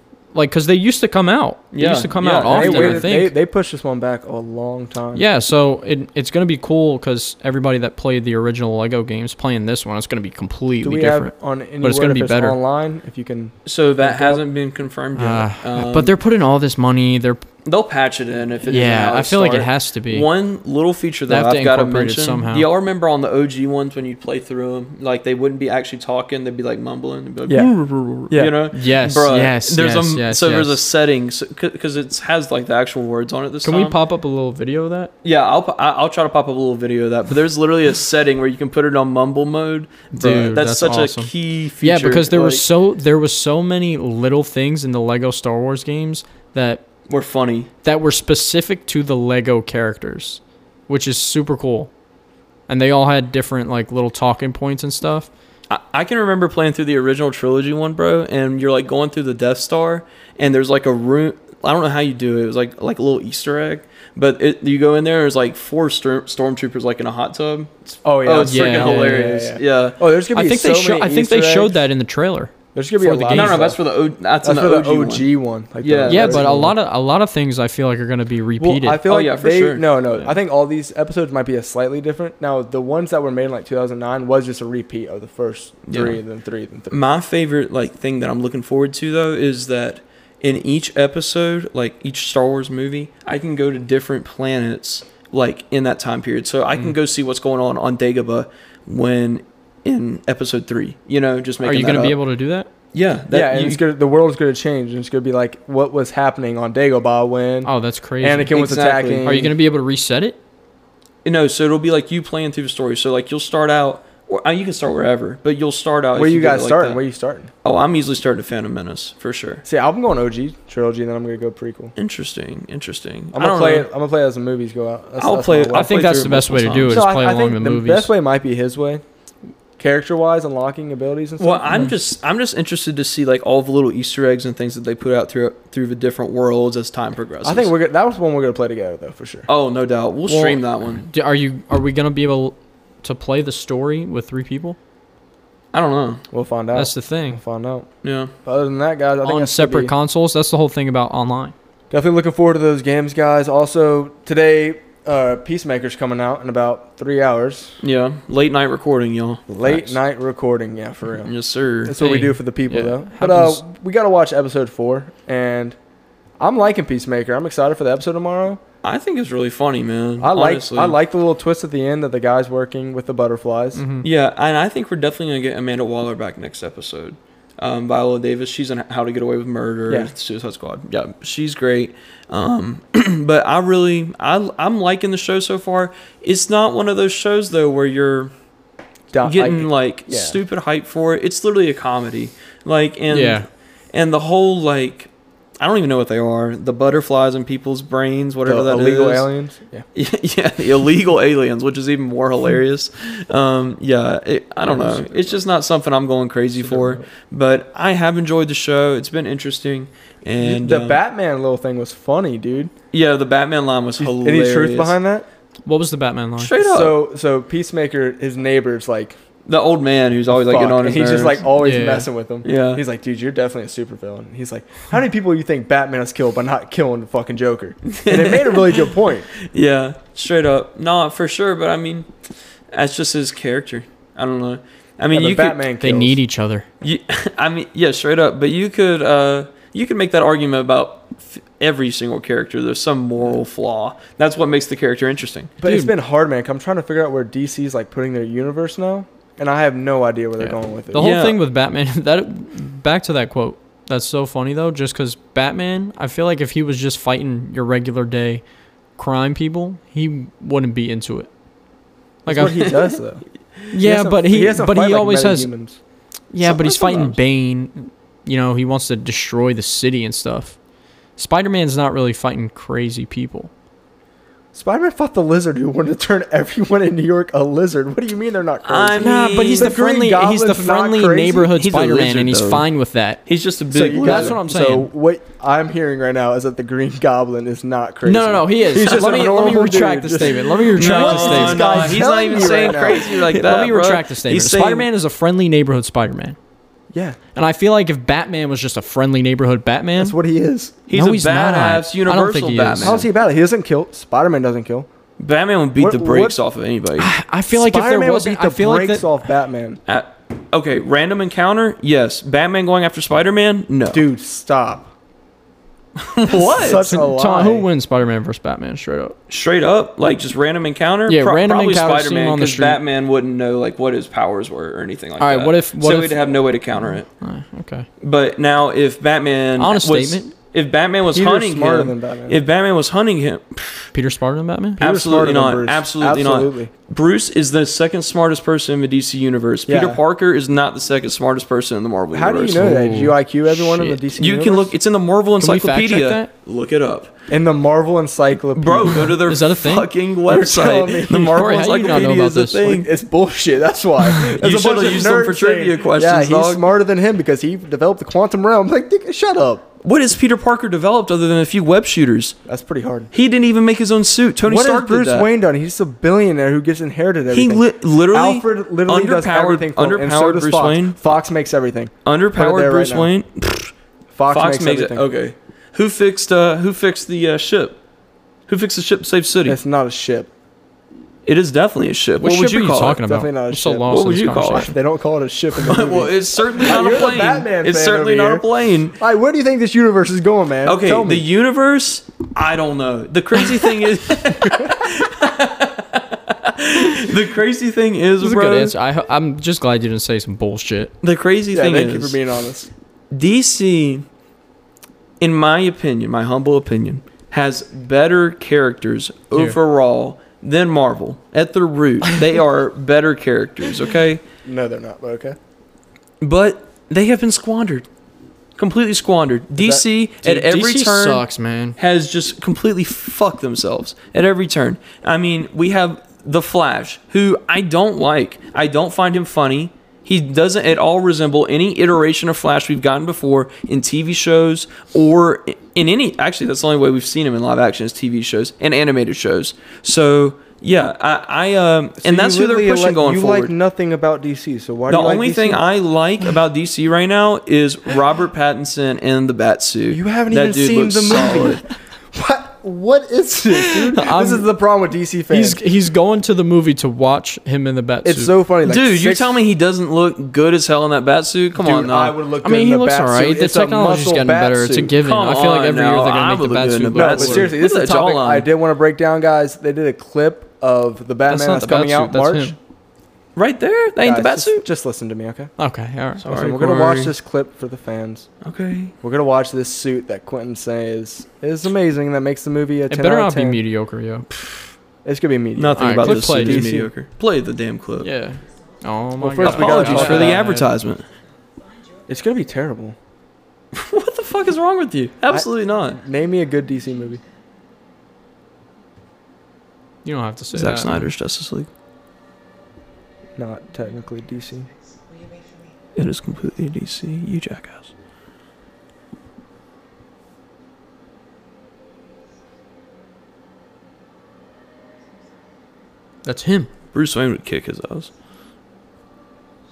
Like cuz they used to come out. They Yeah, used to come yeah, out they, often, waited, they I think. they pushed this one back a long time. yeah, so it, it's going to be cool cuz everybody that played the original Lego games playing this one, it's going to be Do completely we different. have on any But it's word gonna if be better. online? If you can, So that Yep. hasn't been confirmed yet. Ah, Um, but they're putting all this money. They're they'll patch it in if it yeah. I feel like it has. has to be. One little feature They that have to I've got to incorporate it mention. somehow. Do y'all remember on the OG ones when you'd play through them? Like they wouldn't be actually talking; they'd be like mumbling. They'd be like, Yeah. Yeah. You know, Yes, Bruh, yes, There's yes, a yes, so there's a yes. setting because it has like the actual words on it. This Can time. we pop up a little video of that? Yeah, I'll pu- I- I'll try to pop up a little video of that. But there's literally a setting where you can put it on mumble mode. Bruh, Dude, that's that's, such awesome. a key feature. yeah, because there were like, so there was so many little things in the Lego Star Wars games that were funny. that were specific to the Lego characters, which is super cool. And they all had different like little talking points and stuff. I, I can remember playing through the original trilogy one, bro, and you're like going through the Death Star, and there's like a room. I don't know how you do it. It was like like a little Easter egg, but it, you go in there. There's like four storm, stormtroopers like in a hot tub. It's, Oh yeah, oh, it's yeah, freaking yeah, yeah, hilarious. Yeah, yeah, Oh, there's gonna I be. think so they sho- many I think they Easter showed eggs. that in the trailer. There's gonna be for a the lot. game. of no, no, stuff. that's for the O. That's, that's an for the OG. one. OG one. like the Yeah. Yeah, original but a one. lot of a lot of things I feel like are going to be repeated. Well, I feel Oh, like yeah, for they sure. no no. Yeah. I think all these episodes might be a slightly different. Now the ones that were made in like 2009 was just a repeat of the first three, Yeah. Mm, then three, then three. My favorite like thing that I'm looking forward to though is that in each episode, like each Star Wars movie, I can go to different planets like in that time period. So I can Mm. go see what's going on on Dagobah when in episode 3, you know, just are making you going to be up. able to do that? Yeah, that, yeah, and you- it's gonna, the world's gonna change, and it's gonna be like what was happening on Dagobah when Oh, that's crazy. Anakin was Exactly. attacking. are you going to be able to reset it? No, so it'll be like you playing through the story. So like you'll start out Or, uh, you can start wherever, but you'll start out. Where if you get guys it like starting? that. Where you starting? oh, I'm easily starting to Phantom Menace for sure. See, I'm going OG trilogy, and then I'm gonna go prequel. Interesting, interesting. I'm I gonna don't play know. it. I'm gonna play it as the movies go out. That's, I'll that's play my it- way. I think played that's through the it best way to multiple do it is So I, play I along think the the movies. best way might be his way, character wise, unlocking abilities and stuff. Well, I'm just I'm just interested to see like all the little Easter eggs and things that they put out through through the different worlds as time progresses. I think we're gonna, that was one we're gonna play together though for sure. Oh, no doubt. We'll, Well- stream that one. D- Are you? Are we gonna be able to play the story with three people? I don't know. We'll find out. That's the we'll thing. find out. Yeah. But other than that, guys, I think On that's gonna separate be- consoles. That's the whole thing about online. Definitely looking forward to those games, guys. Also today, uh, Peacemaker's coming out in about three hours. Yeah. Late night recording, y'all. Late Facts. night recording, yeah, for real. Yes, sir. That's what we Hey, do for the people, yeah, though. But uh, happens- we got to watch episode four, and I'm liking Peacemaker. I'm excited for the episode tomorrow. I think it's really funny, man. I like honestly. I like the little twist at the end that the guy's working with the butterflies. Mm. Mm-hmm. Yeah, and I think we're definitely gonna get Amanda Waller back next episode. Um, Viola Davis, she's in How to Get Away with Murder, Yeah. Suicide Squad. Yeah, she's great. Um, but I really, I, I'm liking the show so far. It's not one of those shows though where you're Di- getting like- like yeah. stupid hype for it. It's literally a comedy. Like and Yeah. and the whole like I don't even know what they are. The butterflies in people's brains, whatever the that is. illegal aliens. Yeah. yeah, the illegal aliens, which is even Hmm. more hilarious. Um, yeah, it, I don't know. It's just not something I'm going crazy for, but I have enjoyed the show. It's been interesting, and the uh, um, Batman little thing was funny, dude. yeah, the Batman line was hilarious. Any truth behind that? What was the Batman line? Straight up, So so Peacemaker, his neighbor's like the old man who's always like fuck, getting and on his he's just nerves. like always Yeah. messing with him. Yeah. He's like, dude, you're definitely a supervillain. He's like, how many people you think Batman has killed by not killing the fucking Joker? And it made a really good point. yeah, straight up, no, for sure. But I mean, that's just his character. I don't know. I Yeah, mean, but you could, Batman They kills. need each other. You, I mean, yeah, straight up. But you could, uh, you could make that argument about f- every single character. There's some moral flaw. That's what makes the character interesting. But it's Dude. been hard, man. 'cause I'm trying to figure out where DC's like putting their universe now, and I have no idea where they're Yeah. going with it. The whole Yeah. thing with Batman, that back to that quote. That's so funny though, just because Batman. I feel like if he was just fighting your regular day crime people, he wouldn't be into it. Like, That's what I, he does though. yeah, doesn't- but he, doesn't but fight he like always has. metahumans. Yeah, but he's fighting Sometimes. Bane. You know, he wants to destroy the city and stuff. Spider Man's not really fighting crazy people. Spider-Man fought the lizard who wanted to turn everyone in New York a lizard. What do you mean they're not crazy? I'm- Nah, but he's the Green he's the Goblin's not friendly crazy. neighborhood He's a Spider Man, lizard, and he's though. fine with that. He's just a So big. you loser. guys- That's what I'm So saying. what I'm hearing right now is that the Green Goblin is not crazy. No, no, no, he is. He's just let, a me, let me normal retract dude, the just- statement. Let me retract no, the this statement. thing. no, Guy's he's not telling even you saying right now. crazy like that. Let me bro. retract the statement. He's saying- Spider Man is a friendly neighborhood Spider Man. Yeah, And I feel like if Batman was just a friendly neighborhood Batman, that's what he is. He's No, a he's not. badass I don't think universal he is. Batman. How's he about it? He doesn't kill. Spider-Man doesn't kill. Batman would beat What- the what- brakes off of anybody. I feel like if Spider-Man there would wasn't, beat the I feel like brakes that, off Batman. At- okay, random encounter. Yes, Batman going after Spider Man. No, Dude, stop. what? Such a Tom, lie. who wins Spider Man versus Batman? Straight up, straight up, like just random encounter. Yeah, random probably encounter scene Spider-Man on the because street. Batman wouldn't know like what his powers were or anything like All right, that. what if- what so if- we'd have no way to counter it. Oh, okay. But now, if Batman Honest was- statement. if Batman was Peter's hunting smarter him, than Batman. if Batman was hunting him, Peter smarter than Batman? Peter's smarter absolutely than not, Bruce. absolutely, Absolutely. not. Bruce is the second smartest person in the DC universe. Yeah. Peter Parker is not the second smartest person in the Marvel How do universe. you know that? Did you Ooh, IQ everyone in the shit. DC? You can universe? look. It's in the Marvel Can we fact check Encyclopedia. that? Look it up, in the Marvel Encyclopedia. bro. Go to their Is that a thing? fucking telling me. website. The Marvel Corey, how you not know Encyclopedia about is a this? Like, thing. It's bullshit. That's why. There's You should've used them nerds for trivia questions, Yeah, he's dog." smarter than him because he developed the quantum realm. Like, dick, shut up. What has Peter Parker developed other than a few web shooters? That's pretty hard. He didn't even make his own suit. Tony What has Stark Bruce did that. Wayne done? He's a billionaire who gets inherited He everything. li- literally Alfred literally does everything. For him, and so underpowered does Bruce Fox. Wayne. Fox makes everything. Put it Underpowered there right Bruce now. Wayne. Fox, Fox, makes, makes, it. everything. Okay. Who fixed uh who fixed the uh, ship? Who fixed the ship to save city? It's not a ship. It is definitely a ship. What, What, would ship you are you call talking it? about? Definitely not a I'm so ship. lost What in would this you call it? conversation. They don't call it a ship in the movie. well, it's certainly not You're a the plane. Batman it's fan certainly over not here. a plane. All right, where do you think this universe is going, man? Okay, Tell the me. universe, I don't know. The crazy thing is The crazy thing is, That's a bro. good answer. I, ho- I'm just glad you didn't say some bullshit. The crazy Yeah, thing thank is you for being honest. DC, in my opinion, my humble opinion, has better characters Here. overall then Marvel. At their root, they are better characters, okay? No, they're not. But okay. But they have been squandered. Completely squandered. DC at every DC turn sucks, man. has just completely fucked themselves at every turn. I mean, we have The Flash, who I don't like. I don't find him funny. He doesn't at all resemble any iteration of Flash we've gotten before in TV shows or in any. Actually, that's the only way we've seen him in live action is TV shows and animated shows. So yeah, I, I um, and that's who they're pushing going you forward. like nothing about DC, so why? the do you only like thing DC? I like about DC right now is Robert Pattinson and the Bat suit. You haven't That even dude seen looks the movie. solid. What? What is this? Dude? this is the problem with DC fans. He's he's going to the movie to watch him in the bat it's suit. so funny, like, Dude, you six- tell me he doesn't look good as hell in that bat suit? Come Dude, on, now. I would look. I Good mean, in he the looks bat alright. suit. The It's a technology's muscle getting bat better. It's a suit. given. Come I feel like on every year now. they're I gonna make the would look bat good in suit a look bat No, better. but suit. seriously, this is a Look at that topic jawline. I did want to break down, guys. They did a clip of the Batman that's, That's not the bat coming suit. out that's March. him. right there? That ain't the Guys, bat just- suit? Just listen to me, okay? Okay, all right. Sorry. Listen, we're gonna watch Corey. this clip for the fans. Okay. We're gonna watch this suit that Quentin says is amazing. That makes the movie a It ten better out not of be ten. mediocre, yo. It's gonna be mediocre. Nothing Alright, about clip this play, suit DC. is mediocre. Play the damn clip. Yeah. Oh my Well, first god. we gotta Apologies talk for the about it. advertisement. It's gonna be terrible. what the fuck is wrong with you? Absolutely not. Name me a good DC movie. You don't have to say Zack that. Snyder's Justice League. Not technically DC. It is completely DC, you jackass. That's him. Bruce Wayne would kick his ass.